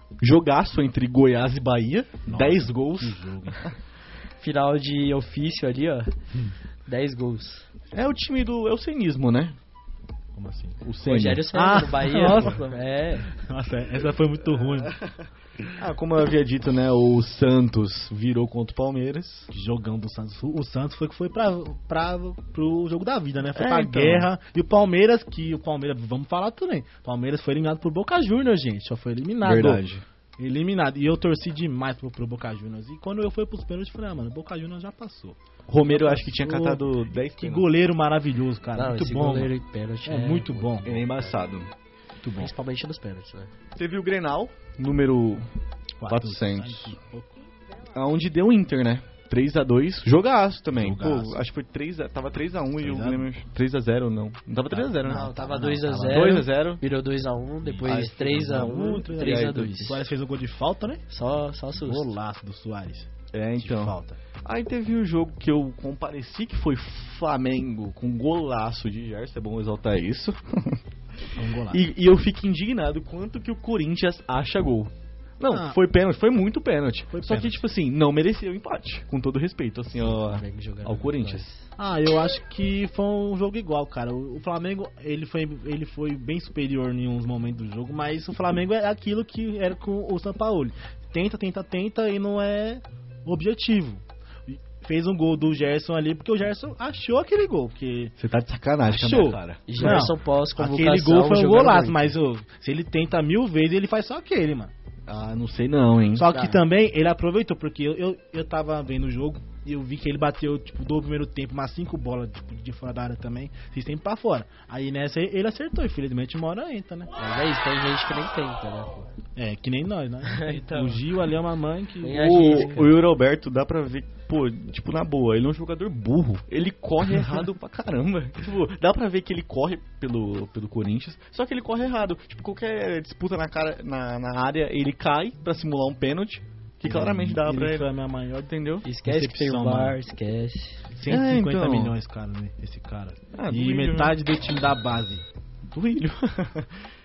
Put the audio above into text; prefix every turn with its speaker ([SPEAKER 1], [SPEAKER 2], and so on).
[SPEAKER 1] Jogaço entre Goiás e Bahia.
[SPEAKER 2] Nossa,
[SPEAKER 1] 10 gols.
[SPEAKER 2] Que jogo. hein?
[SPEAKER 3] Final de ofício ali, ó.
[SPEAKER 2] Hum.
[SPEAKER 3] 10 gols.
[SPEAKER 1] É o time do eucenismo, né?
[SPEAKER 2] Como assim?
[SPEAKER 1] O Senna.
[SPEAKER 3] Rogério Senna, do Bahia.
[SPEAKER 2] Ah, nossa.
[SPEAKER 3] É.
[SPEAKER 2] Nossa, essa foi muito ruim.
[SPEAKER 1] Ah, como eu havia dito, né? O Santos virou contra o Palmeiras.
[SPEAKER 2] Que jogão do Santos. O Santos foi que foi pra, pra, pro jogo da vida, né? Foi
[SPEAKER 1] É,
[SPEAKER 2] pra
[SPEAKER 1] então.
[SPEAKER 2] guerra. E o Palmeiras, que o Palmeiras, vamos falar também. O Palmeiras foi eliminado por Boca Juniors, gente. Só foi eliminado.
[SPEAKER 1] Verdade.
[SPEAKER 2] Eliminado. E eu torci demais pro, pro Boca Juniors. E quando eu fui pros pênaltis, eu falei, ah, mano, Boca Juniors já passou.
[SPEAKER 1] Romero, eu acho que tinha
[SPEAKER 2] Passou.
[SPEAKER 1] catado 10
[SPEAKER 2] Que
[SPEAKER 1] pênaltis.
[SPEAKER 2] goleiro maravilhoso, cara.
[SPEAKER 3] Não,
[SPEAKER 2] muito
[SPEAKER 3] esse
[SPEAKER 2] bom.
[SPEAKER 3] goleiro
[SPEAKER 2] mano.
[SPEAKER 3] e pênalti.
[SPEAKER 2] É muito bom.
[SPEAKER 1] É embaçado.
[SPEAKER 2] Muito bom.
[SPEAKER 3] Principalmente nos pênaltis, né?
[SPEAKER 1] Teve o Grenal, número 400. Onde deu o Inter, né? 3x2, jogaço também.
[SPEAKER 2] Jogaço.
[SPEAKER 1] Pô, acho que foi 3 a, tava 3x1 e o
[SPEAKER 2] 3 a
[SPEAKER 1] Grêmio 3x0, não. Não tava 3x0, né?
[SPEAKER 3] Não, tava
[SPEAKER 2] não,
[SPEAKER 3] 2x0.
[SPEAKER 2] tava
[SPEAKER 1] 2x0.
[SPEAKER 3] Virou 2x1, depois 3x1,
[SPEAKER 1] 3x2.
[SPEAKER 2] 3x2. O Soares
[SPEAKER 3] 3x2.
[SPEAKER 2] fez o gol de falta, né?
[SPEAKER 3] Só, só susto.
[SPEAKER 2] Golaço do Soares.
[SPEAKER 1] É,
[SPEAKER 2] De
[SPEAKER 1] então.
[SPEAKER 2] falta.
[SPEAKER 1] Aí teve o jogo que eu compareci, que foi Flamengo, com golaço de Gerson, é bom exaltar isso.
[SPEAKER 2] É um golaço.
[SPEAKER 1] E, e eu fico indignado quanto que o Corinthians acha gol. Não,
[SPEAKER 2] Ah.
[SPEAKER 1] foi pênalti, foi muito pênalti.
[SPEAKER 2] Foi
[SPEAKER 1] Só que,
[SPEAKER 2] pênalti.
[SPEAKER 1] tipo assim, não merecia o empate. Com todo respeito, assim, ó.
[SPEAKER 3] Flamengo jogando
[SPEAKER 1] Ao Corinthians.
[SPEAKER 2] Ah, eu acho que foi um jogo igual, cara. O o Flamengo, ele foi, ele foi bem superior em uns momentos do jogo, mas o Flamengo é aquilo que era com o Sampaoli. Tenta, tenta, tenta e não é objetivo. E Fez um gol do Gerson ali, porque o Gerson achou aquele gol, porque...
[SPEAKER 1] Você tá de sacanagem com a minha
[SPEAKER 2] Achou.
[SPEAKER 1] cara.
[SPEAKER 3] Gerson pós convocação.
[SPEAKER 2] Aquele gol foi um
[SPEAKER 3] jogando
[SPEAKER 2] golaço,
[SPEAKER 3] muito.
[SPEAKER 2] mas ô, se ele tenta mil vezes, ele faz só aquele, mano.
[SPEAKER 1] Ah, não sei não, hein.
[SPEAKER 2] Só que
[SPEAKER 3] Tá.
[SPEAKER 2] também ele aproveitou, porque eu, eu, eu tava vendo o jogo, eu vi que ele bateu, tipo, do primeiro tempo, umas cinco bolas tipo, de fora da área também. Vocês têm pra fora. Aí nessa ele acertou, infelizmente uma hora entra, né?
[SPEAKER 3] Mas é isso, tem gente que nem tenta, né? pô?
[SPEAKER 2] É, que nem nós, né?
[SPEAKER 3] Então.
[SPEAKER 2] O Gil ali é uma mãe que.
[SPEAKER 3] Tem a gente,
[SPEAKER 1] O, o Yuri Alberto dá pra ver, pô, tipo, na boa, ele é um jogador burro. Ele corre errado pra caramba. Tipo, dá pra ver que ele corre pelo, pelo Corinthians, só que ele corre errado. Tipo, qualquer disputa na, cara, na, na área, ele cai pra simular um pênalti, que claramente dá pra
[SPEAKER 2] Ele
[SPEAKER 1] ele.
[SPEAKER 2] foi a minha maior
[SPEAKER 1] Entendeu?
[SPEAKER 3] Esquece que tem o
[SPEAKER 2] Decepção,
[SPEAKER 3] bar,
[SPEAKER 2] mano.
[SPEAKER 3] esquece.
[SPEAKER 2] 150
[SPEAKER 1] É, então.
[SPEAKER 2] milhões, cara, né? Esse cara.
[SPEAKER 1] Ah,
[SPEAKER 2] e
[SPEAKER 1] doído, né?
[SPEAKER 2] metade do time da base.
[SPEAKER 1] Duílio.